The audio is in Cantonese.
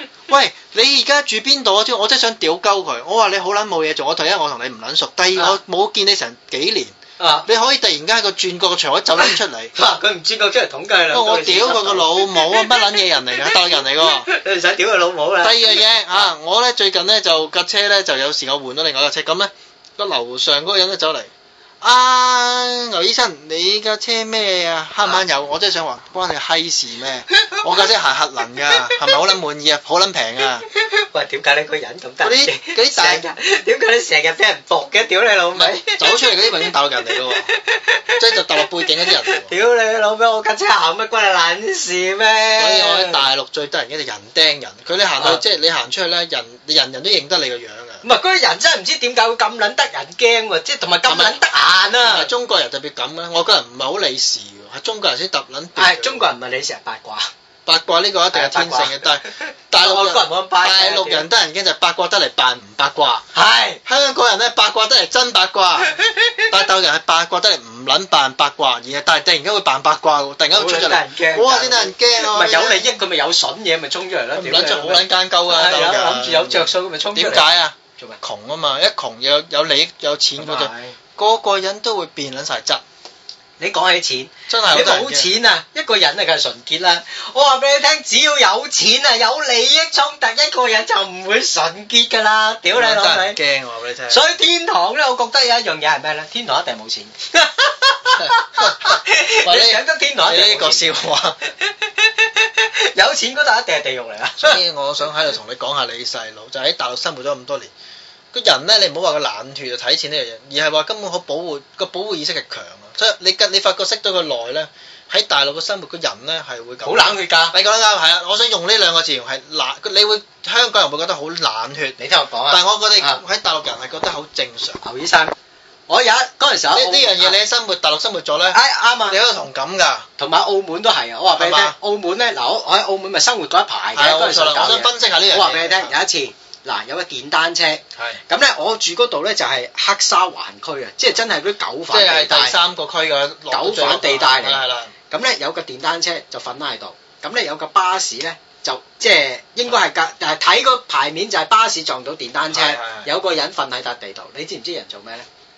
喂，你而家住邊度啊？即係我真係想屌鳩佢，我話你好撚冇嘢做，我第一我同你唔撚熟，第二啊我冇見你成幾年，啊， 你可以突然間喺個轉角個牆位走撚出嚟。啊佢唔知個出嚟統計啦，不過哦我屌佢個老母啊！乜撚嘢人嚟㗎？大陸人嚟㗎喎。 你唔使屌佢老母 啦，第二樣嘢啊，我咧最近咧就架車咧就有時我換咗另外一架車，咁咧個樓上嗰個人咧走嚟，啊牛醫生，你架車咩啊？慳唔慳油？我真係想話關你閪事咩？ 我架車行核能 㗎，係咪好撚滿意啊？好撚平啊！ 喂，點解你個人咁得意？嗰啲嗰啲大成日點解你成日俾人搏嘅？屌你老 唔味！係走出嚟嗰啲永遠大陸人嚟㗎 喎，即係就大陸背景嗰啲人嚟喎。屌你老味！我架車行乜關你撚事咩？所以我喺大陸最得人嘅就人釘人，佢你行到即係你行出去咧，人人人都認得你個樣啊唔㗎。係嗰啲人真係唔知點解會咁撚得人驚喎，即係同埋咁撚得眼但啊係！中國人特別咁咧，外國人唔係好理事喎，係中國人先揼撚斷係中國人唔係你成日八卦，八卦呢個一定係天性嘅，但係大陸外國人冇咁人八大卦陸人得人驚就係八卦得嚟扮唔八卦，係香港人咧八卦得嚟真八 卦，但係大陸人係八卦得嚟唔撚扮八卦，而係但係突然間會扮八卦喎，突然間會出咗好撚得人嚟，驚哇！先得人驚啊！咪有利益佢咪有筍嘢咪衝出嚟咯，唔屌撚你着老好味撚奸鳩啊！係大陸有人諗住有着數佢咪衝出嚟點解啊？做咩？窮啊嘛，一窮有有利益有錢嗰咁啊度，係個個人都會變撚晒質，你講起真係錢，好你得人冇驚。錢啊，一個人啊梗係純潔啦。我話俾你聽，只要有錢啊，有利益衝突，一個人就唔會純潔㗎啦，屌你老真味！係驚我話俾你 聽。所以天堂咧，我覺得有一樣嘢係咩咧？天堂一定係冇錢。 喂你想得天堂一定你呢個冇錢。笑話。 有錢嗰度一定係地獄嚟 啊！所以我想喺度同你講下你細佬，就喺大陸生活咗咁多年，個人咧你唔好話佢冷血就睇錢呢樣嘢，而係話根本好保護個保護意識係強啊！所以你跟你發覺識咗佢耐咧，喺大陸嘅生活個人咧係會咁。好冷血㗎。你講得啱，係啊！我想用呢兩個字容係冷，你會香港人會覺得好冷血，你聽我講但啊，係我覺得啊喺大陸人係覺得好正常。牛醫生，我有一嗰陣時呢喺澳呢樣嘢你喺生活大陸生活咗咧，哎啱啊你，有同感㗎。同埋澳門都係啊！我話俾你係聽嘛，澳門咧嗱，我我喺澳門咪生活過一排嘅係啊嗰陣冇時錯啦，我搞想嘢。分析下呢樣嘢。我話俾你聽，有一次嗱，有個電單車。係咁咧，我住嗰度咧就係黑沙環區啊，即係真係嗰啲狗即反地係帶第。三個區嘅落九反地帶嚟係啦係啦。咁咧有個電單車就瞓喺度，咁咧有個巴士咧就即係應該係架，但係睇個牌面就係巴士撞到電單車係係，係有個人瞓喺笪地度，你知唔知人做咩咧？